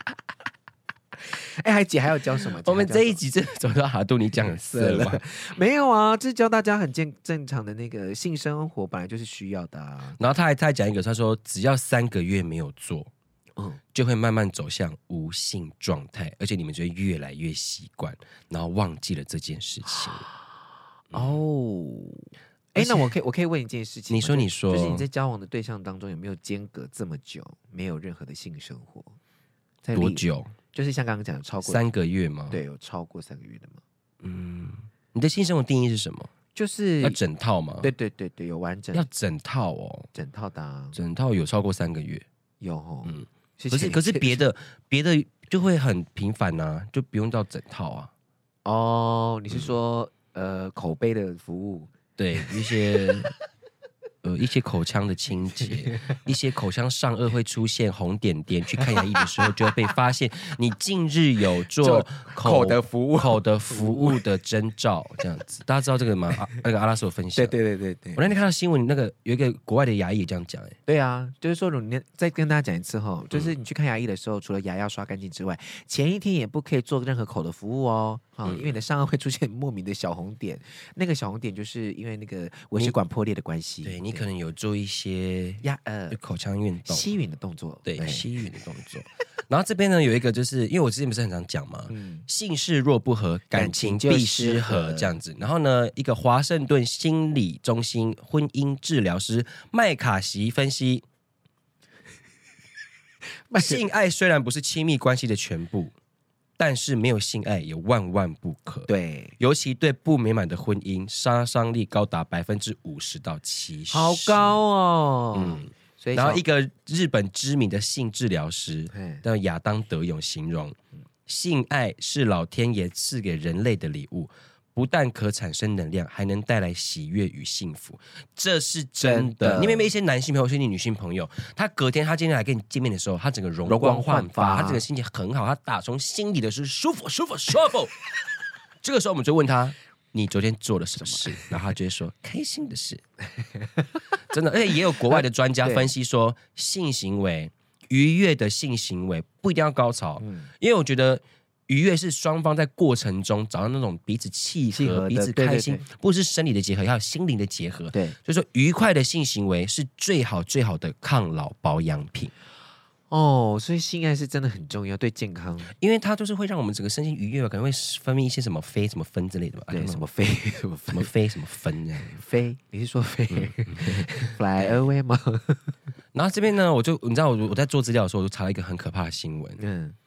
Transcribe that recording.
哎，还姐还要教什么？ 我们姐还这要教一集真的走到哈杜尼讲很色 了吧？什么没有啊，这教大家很健正常的那个性生活，本来就是需要的啊。然后他还他还讲一个，他说只要三个月没有做，嗯，就会慢慢走向无性状态，而且你们就会越来越习惯，然后忘记了这件事情。嗯哦，哎，那我可以我可以问一件事情吗，你说，就你说，就是你在交往的对象当中有没有间隔这么久，没有任何的性生活？在多里？久？就是像刚刚讲的，超过三个月吗？，对，有超过三个月的吗？嗯，你的性生活定义是什么？就是要整套吗？对，对对对，有完整要整套哦，整套的、啊，整套有超过三个月。有吼，嗯嗯，可可是可是别的别的就会很频繁呐、就不用到整套啊。哦，嗯你是说、呃口碑的服务对，一些呃一些口腔的清 洁，一些口腔上颚会出现红点点，去看牙医的时候就会被发现你近日有做做口服口的服务的征兆，这样子，大家知道这个吗？啊、那个阿拉斯有分享对，对对对我对，那天看到新闻，那个有一个国外的牙医也这样讲、欸，对啊，就是说，如果你再跟大家讲一次嗯哈，就是你去看牙医的时候，除了牙要刷干净之外，前一天也不可以做任何口的服务哦，啊，嗯因为你的上颚会出现莫名的小红点，那个小红点就是因为那个微血管破裂的关系。对你可能有做一些压呃口腔运动，吸吮的动作，对吸吮的动作。然后这边呢有一个，就是因为我之前不是很常讲嘛，嗯，姓氏若不合，感感情情就必失失和和这样子。然后呢，一个华盛顿心理中心婚姻治疗师麦卡锡分析，麦性爱虽然不是亲密关系的全部，但是没有性爱也万万不可。对，尤其对不美满的婚姻，杀伤力高达百分之五十到七十，好高。哦。嗯所以然后小一个日本知名的性治疗师，嘿叫亚当德勇形容，性爱是老天爷赐给人类的礼物，不但可产生能量，还能带来喜悦与幸福。这是真真的。的你有没有一些男性朋友，甚至女性朋友，他隔天他今天来跟你见面的时候，他整个容容光光焕焕发，他发整个心情很好，他打从心底的是舒服、舒服、舒 服。这个时候我们就问他。你昨天做了什么事？然后他就会说开心的事， 真的，而且也有国外的专家对分析说，性行为愉悦的性行为不一定要高潮，嗯因为我觉得愉悦是双方在过程中找到那种彼此契契合的合、彼此对对开心，不是生理的结合，要有心灵的结合。对所以说，愉快的性行为是最好最好的抗老保养品，哦，所以性爱是真的很重要，对健康，因为它就是会让我们整个身心愉悦，可能会分泌一些什么啡、什么酚之类的吧，对还是什什么么飞什么什么啡、飞什么酚这样。飞，你是说飞嗯 fly away 吗？ 然后这边呢，我就你知道，我我在做资料的时候，我就查了一个很可怕的新闻，嗯，